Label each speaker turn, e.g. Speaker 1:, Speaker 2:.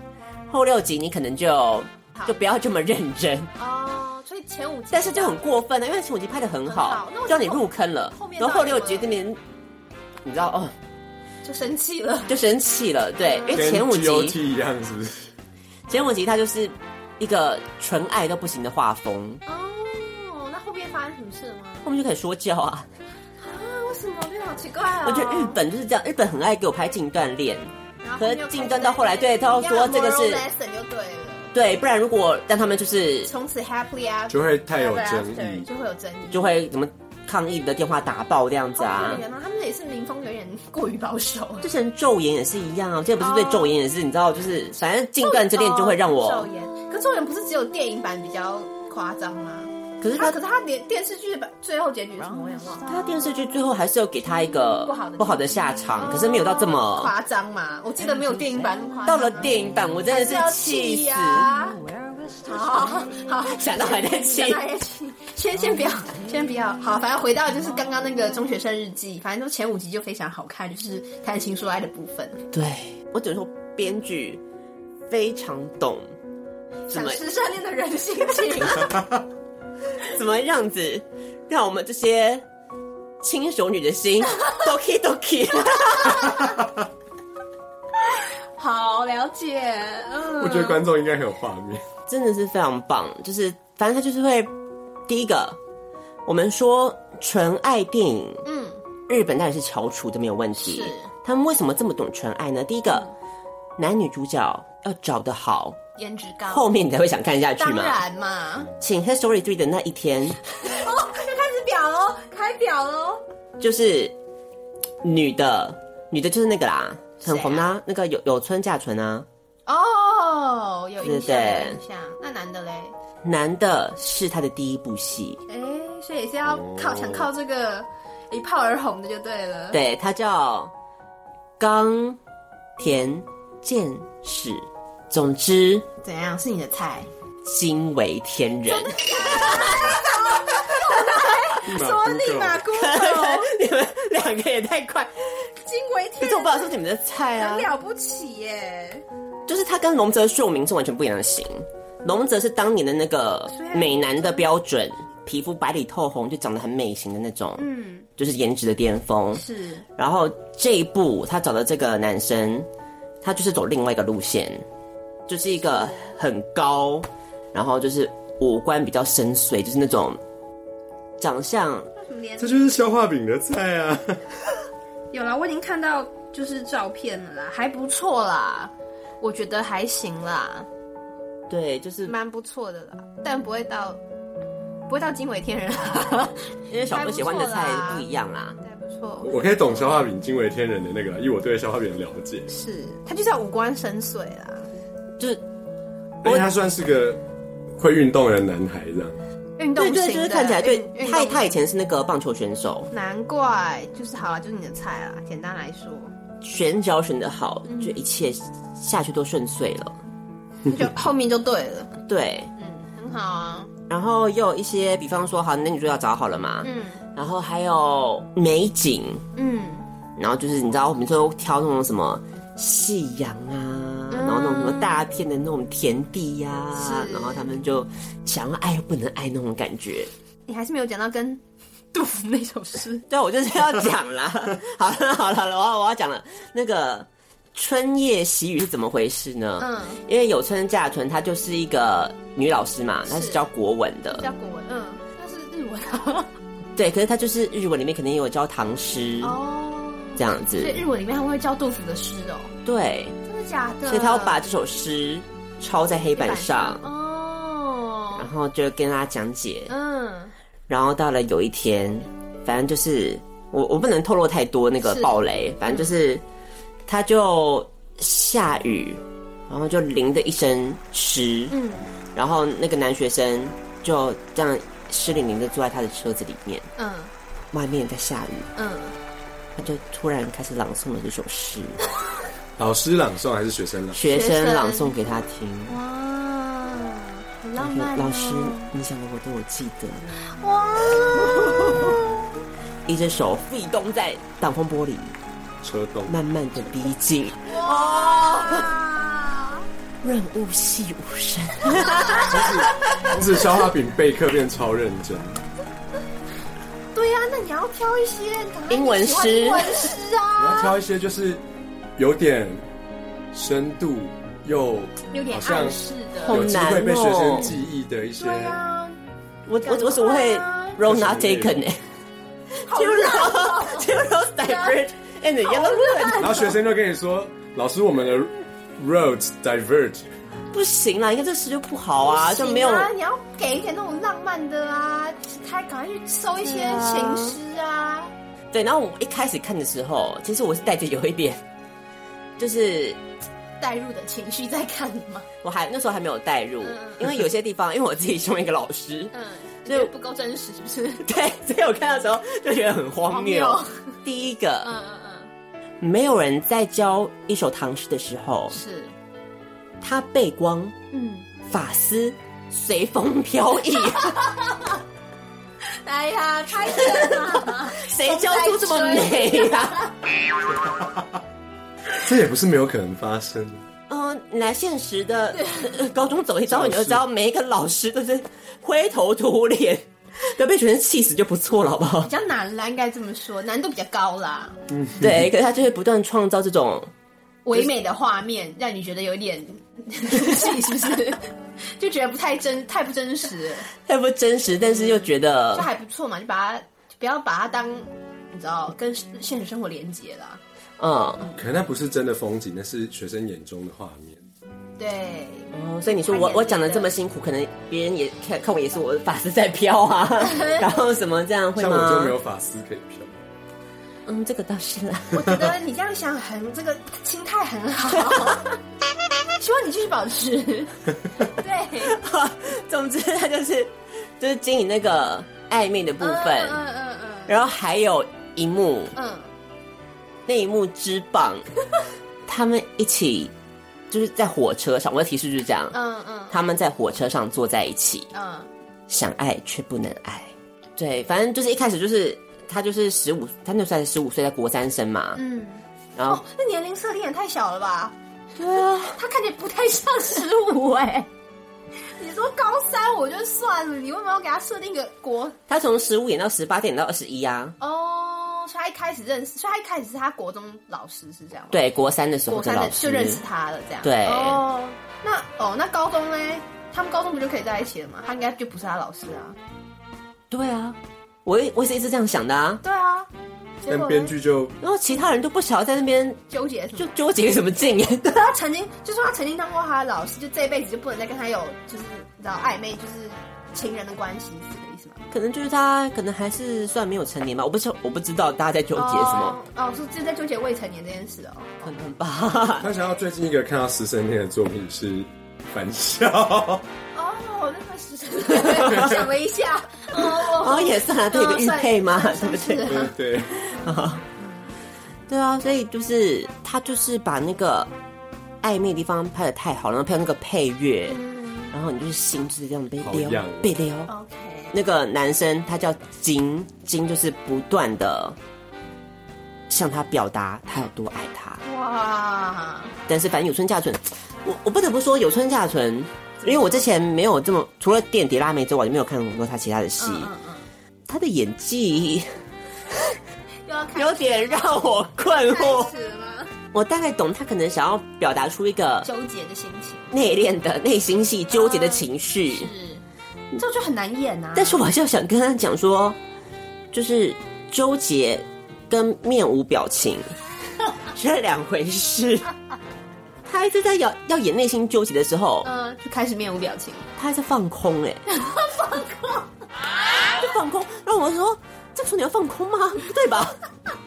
Speaker 1: 后六集你可能就
Speaker 2: 好
Speaker 1: 就不要这么认真。
Speaker 2: 哦，所以前五集，
Speaker 1: 但是就很过分了，啊因为前五集拍的很
Speaker 2: 很
Speaker 1: 好
Speaker 2: 好那，为什么
Speaker 1: 让你入坑了
Speaker 2: 后，面
Speaker 1: 然后后
Speaker 2: 到底
Speaker 1: 六集这边，你知道哦，
Speaker 2: 就生气了。
Speaker 1: 就生气了，对，因为
Speaker 3: 跟
Speaker 1: 哎前五
Speaker 3: GOT
Speaker 1: 集
Speaker 3: 一样，是不是？
Speaker 1: 前五集它就是一个纯爱到不行的画风，
Speaker 2: 哦，那后面发生什么事了吗？
Speaker 1: 后面就开始说教啊。
Speaker 2: 啊，为什么变得好奇怪啊、哦？
Speaker 1: 我觉得嗯日本就是这样，日本很爱给我拍近段恋，
Speaker 2: 然后
Speaker 1: 可
Speaker 2: 后
Speaker 1: 是
Speaker 2: 面又开始
Speaker 1: 竞争到后来对他说
Speaker 2: 一样的
Speaker 1: 这个是
Speaker 2: moral lesson 就对了，
Speaker 1: 对，不然如果让他们就是
Speaker 2: 从此 happily after
Speaker 3: 就会太
Speaker 2: 啊
Speaker 3: 有争议
Speaker 2: after，就会有争议，
Speaker 1: 就会怎么抗议的电话打爆这样子啊
Speaker 2: 哦。然后他们也是民风有点过于保守。
Speaker 1: 之前昼颜也是一样啊，我记得不是对昼颜也是，你知道，就是反正近段之恋就会让
Speaker 2: 哦
Speaker 1: 我，
Speaker 2: 咒言，可咒言不是只有电影版比较夸张吗？
Speaker 1: 可是
Speaker 2: 他
Speaker 1: 他
Speaker 2: 可是他连电视剧版最后结局是什么我也忘了，
Speaker 1: 他电视剧最后还是有给他一个
Speaker 2: 不好的
Speaker 1: 不好的下场，可是没有到这么。
Speaker 2: 夸张嘛？我记得没有电影版那么夸张。
Speaker 1: 到了电影版，我真的是气死，
Speaker 2: 呀！好好，
Speaker 1: 想到还在
Speaker 2: 先
Speaker 1: 气。
Speaker 2: 先先不要，先不要。好，反正回到就是刚刚那个中学生日记，反正就前五集就非常好看，就是谈情说爱的部分，
Speaker 1: 对我只能说编剧非常懂怎
Speaker 2: 想
Speaker 1: 么
Speaker 2: 师善恋的人心 情。
Speaker 1: 怎么样子让我们这些轻熟女的心 doki doki。
Speaker 2: 好了解，嗯，
Speaker 3: 我觉得观众应该很有画面。
Speaker 1: 真的是非常棒。就是反正他就是会第一个，我们说纯爱电影，嗯，日本当然是翘楚的没有问题
Speaker 2: 是。嗯
Speaker 1: 他们为什么这么懂纯爱呢？第一个，男女主角要找得好，
Speaker 2: 颜值高，
Speaker 1: 后面你才会想看下去
Speaker 2: 当
Speaker 1: 嘛。
Speaker 2: 然嘛，
Speaker 1: 请 History Three 的那一天，
Speaker 2: 哦，又开始表
Speaker 1: 哦
Speaker 2: 喽，开表喽，
Speaker 1: 就是女的，女的就是那个啦，很红啊，那个有有村架纯啊。
Speaker 2: 哦，有印象，
Speaker 1: 对对
Speaker 2: 有印象。那男的嘞，
Speaker 1: 男的是他的第一部戏，
Speaker 2: 哎，所以也是要靠想靠这个一炮而红的就对了。，
Speaker 1: 对他叫冈田健史。总之，
Speaker 2: 怎样是你的菜？
Speaker 1: 惊为天人。
Speaker 3: 什
Speaker 2: 我立
Speaker 3: 哦
Speaker 2: 马咕咚，
Speaker 1: 你们两个也太快，
Speaker 2: 惊为
Speaker 1: 可
Speaker 2: 天
Speaker 1: 是我不知道是
Speaker 2: 人，
Speaker 1: 不是你们的菜啊
Speaker 2: 很。了不起耶！
Speaker 1: 就是他跟龙泽秀明是完全不一样的型。龙泽是当年的那个美男的标准，皮肤白里透红，就长得很美型的那种，嗯，就是颜值的巅峰。
Speaker 2: 是
Speaker 1: 然后这一部他找的这个男生，他就是走另外一个路线，就是一个很高，然后就是五官比较深邃，就是那种长相
Speaker 3: 这就是消化饼的菜啊！
Speaker 2: 有啦，我已经看到就是照片了啦，还不错啦，我觉得还行啦，
Speaker 1: 对，就是
Speaker 2: 蛮不错的啦，但不会到不会到惊为天人啊啦，
Speaker 1: 因为小哥喜欢的菜不一样啦。
Speaker 2: 还不错。
Speaker 3: 我可以懂消化饼惊为天人的那个，以我对消化饼的了解，
Speaker 2: 是，他就是要五官深邃啦。
Speaker 1: 就是
Speaker 3: 因哎为他算是个会运动的男孩这样。
Speaker 2: 运动
Speaker 1: 对对，
Speaker 2: 型的啊
Speaker 1: 就是看起来对
Speaker 2: 运运动
Speaker 1: 他
Speaker 2: 型
Speaker 1: 他以前是那个棒球选手，
Speaker 2: 难怪，就是好了，就是你的菜啦。简单来说，
Speaker 1: 选角选的好，
Speaker 2: 嗯
Speaker 1: 就一切下去都顺遂了。
Speaker 2: 就后面就对了，
Speaker 1: 对，
Speaker 2: 嗯很好啊。
Speaker 1: 然后又有一些，比方说，好，那女主角找好了嘛，嗯，然后还有美景，
Speaker 2: 嗯，
Speaker 1: 然后就是你知道，我们都挑那种什么夕阳啊，然后那种什么大片的那种田地呀、
Speaker 2: 嗯是
Speaker 1: 然后他们就想要爱又不能爱那种感觉。
Speaker 2: 你还是没有讲到 跟杜甫那首诗，
Speaker 1: 对，我就是要讲 啦。好了好了好了，我要我要讲了。那个春夜喜雨是怎么回事呢？
Speaker 2: 嗯，
Speaker 1: 因为有村架纯她就是一个女老师嘛，她是
Speaker 2: 是
Speaker 1: 教国文的，
Speaker 2: 叫国文，嗯，那是日文啊。
Speaker 1: 对，可是他就是日文里面肯定也有教唐诗、
Speaker 2: 哦，
Speaker 1: 这样子
Speaker 2: 所，以日文里面他们会教杜甫的诗哦，
Speaker 1: 对，
Speaker 2: 真的假的？
Speaker 1: 所以他要把这首诗抄在黑板
Speaker 2: 板
Speaker 1: 上，
Speaker 2: 哦
Speaker 1: 然，后就跟大家讲解。
Speaker 2: 嗯，
Speaker 1: 然后到了有一天，反正就是我我不能透露太多那个
Speaker 2: 是
Speaker 1: 暴雷，反正就是他就下雨，然后就淋的一身湿，嗯，然后那个男学生就这样湿淋淋的坐在他的车子里面，
Speaker 2: 嗯
Speaker 1: 外面在下雨，
Speaker 2: 嗯，
Speaker 1: 他就突然开始朗诵了这首 诗，
Speaker 3: 老师朗诵还是学生朗？
Speaker 1: 学
Speaker 2: 学
Speaker 1: 生
Speaker 2: 生
Speaker 1: 朗诵给他听。
Speaker 2: 嗯哇，啊好浪
Speaker 1: 就
Speaker 2: 漫、哦。
Speaker 1: 老师，你想的我都有记得。
Speaker 2: 哇，
Speaker 1: 一只手壁咚在挡风玻璃，
Speaker 3: 车动，
Speaker 1: 慢慢的逼近。
Speaker 2: 哇，
Speaker 1: 润物细无声。
Speaker 3: 不是消化饼备课变超认真，
Speaker 2: 对呀、那你要挑一些赶快
Speaker 1: 英文诗
Speaker 2: 你喜欢的英文诗
Speaker 3: 你
Speaker 2: 啊，
Speaker 3: 要挑一些就是有点深度又
Speaker 2: 有点
Speaker 3: 好像
Speaker 2: 暗示的。
Speaker 3: 有机会被学生记忆的一些。
Speaker 2: 对啊，
Speaker 1: 我我我只会 roll not taken 哎
Speaker 2: 好哦
Speaker 1: ，two
Speaker 2: 热
Speaker 1: roll two roll 哎 diverge and the yellow ribbon
Speaker 3: 然后学生就跟你说：“老师，我们的 roads diverge。
Speaker 1: 不行啦，你看这诗就不好啊，就没有
Speaker 2: 行啊，你要给一点那种浪漫的啊，他赶快去搜一些情诗啊。
Speaker 1: 对。然后我一开始看的时候，其实我是带着有一点，就是
Speaker 2: 带入的情绪在看嘛，
Speaker 1: 我还那时候还没有带入
Speaker 2: 嗯，
Speaker 1: 因为有些地方，因为我自己身为一个老师，
Speaker 2: 嗯，
Speaker 1: 所以
Speaker 2: 就不够真实，是不是？
Speaker 1: 对，所以我看到的时候就觉得很荒谬
Speaker 2: 荒。
Speaker 1: 第一个，
Speaker 2: 嗯嗯嗯，
Speaker 1: 没有人在教一首唐诗的时候，
Speaker 2: 是，
Speaker 1: 他背光，嗯，发丝随风飘 逸，
Speaker 2: 哎呀，太深了，
Speaker 1: 谁教出这么美呀、啊？”
Speaker 3: 这也不是没有可能发生。
Speaker 1: 嗯，你来现实的呃 高中走一遭，你就知道每一个老师都是灰头土脸， 都被学生气死就不错了，好不好
Speaker 2: 比？较难啦，应该这么说，难度比较高啦。
Speaker 1: 对，可是他就会不断创造这种
Speaker 2: 唯美的画面让你觉得有点入戏，是不是？ 就觉得不太真，太不真实了，
Speaker 1: 太不真实，但是又觉得
Speaker 2: 就还不错嘛，就把它就不要把它当你知道跟现实生活连接啦。
Speaker 1: 嗯。
Speaker 3: 可能那不是真的风景，那是学生眼中的画面。
Speaker 2: 对，
Speaker 1: 哦，所以你说我我讲的这么辛苦，可能别人也看看我也是我的发丝在飘啊， 然后什么这样会
Speaker 3: 像我就
Speaker 1: 吗？
Speaker 3: 没有法丝可以飘。
Speaker 1: 嗯，这个倒是啦。
Speaker 2: 我觉得你这样想很这个心态很好，希望你继续保持。对，
Speaker 1: 总之，他就是就是经营那个暧昧的部分，
Speaker 2: 嗯嗯嗯
Speaker 1: 然后还有一幕，
Speaker 2: 嗯
Speaker 1: 那一幕之 棒，他们一起就是在火车上，我的提示就是这样，
Speaker 2: 嗯嗯
Speaker 1: 他们在火车上坐在一起，
Speaker 2: 嗯
Speaker 1: 想爱却不能爱。对，反正就是一开始就是他就是十五，他那时候才十五岁，在国三生嘛，
Speaker 2: 嗯，
Speaker 1: 然后
Speaker 2: 哦，那年龄设定也太小了吧？对啊，他看起来不太像十五哎。你说高三我就算了，你为什么要给他设定一个国？
Speaker 1: 他从十五演到十八，演到二十一啊。
Speaker 2: 哦，所以他一开始认识，所以他一开始是他国中老师是这样吗？，
Speaker 1: 对，国三的时候
Speaker 2: 国三
Speaker 1: 老
Speaker 2: 的
Speaker 1: 师
Speaker 2: 就认识。他了，这样。
Speaker 1: 对
Speaker 2: 哦，那哦，那高中嘞？他们高中不就可以在一起了吗？他应该就不是他老师啊。
Speaker 1: 对啊，我也我也是一直这样想的啊。
Speaker 2: 对啊，结
Speaker 3: 但
Speaker 2: 果
Speaker 3: 编
Speaker 2: 呢
Speaker 3: 剧就
Speaker 1: 然后其他人都不晓得在那边
Speaker 2: 纠结什么
Speaker 1: 就纠结什么劲，
Speaker 2: 他曾经就说他曾经当过他的老师，就这一辈子就不能再跟他有就是你知道暧昧，就是情人的关系是这个意思吗？
Speaker 1: 可能就是他可能还是算没有成年吧，我不知我不知道大家在纠结什么，
Speaker 2: 哦？哦，是就在纠结未成年这件事哦。
Speaker 1: 可能吧。
Speaker 3: 他想要最近一个看到师生恋的作品是《返 校
Speaker 2: 哦，那个是我想了一下，哦，
Speaker 1: 哦，也算啊，对，有个玉佩嘛，
Speaker 2: 哦
Speaker 1: 对
Speaker 2: 算
Speaker 1: 不
Speaker 2: 算
Speaker 1: 对？
Speaker 2: 是》啊。
Speaker 3: 对，
Speaker 1: 对啊，所以就是他就是把那个暧昧的地方拍的太好了，然后配上那个配乐，
Speaker 2: 嗯
Speaker 1: 然后你就是心就是这样被
Speaker 3: 好
Speaker 1: 撩
Speaker 3: 痒哦
Speaker 1: 被撩。
Speaker 2: OK，
Speaker 1: 那个男生他叫金，金就是不断的向他表达他有多爱他。
Speaker 2: 哇，
Speaker 1: 但是反正有村架纯，我我不得不说有村架纯，因为我之前没有这么除了《垫底辣妹》之外，我就没有看过他其他的戏。
Speaker 2: 嗯嗯嗯，
Speaker 1: 他的演技
Speaker 2: 又要开
Speaker 1: 有点让我困惑
Speaker 2: 开，始了吗？
Speaker 1: 我大概懂他可能想要表达出一个
Speaker 2: 纠结的心情
Speaker 1: 内敛的内心戏、纠结的情绪。
Speaker 2: 是，这就很难演啊。
Speaker 1: 嗯但是我还是要想跟他讲说，就是纠结跟面无表 情是两回事。他一直在要要演内心纠结的时候，
Speaker 2: 嗯，就开始面无表情。
Speaker 1: 他还在放空哎、放空，就放空。然后我就说，这个时候你要放空吗？不对吧？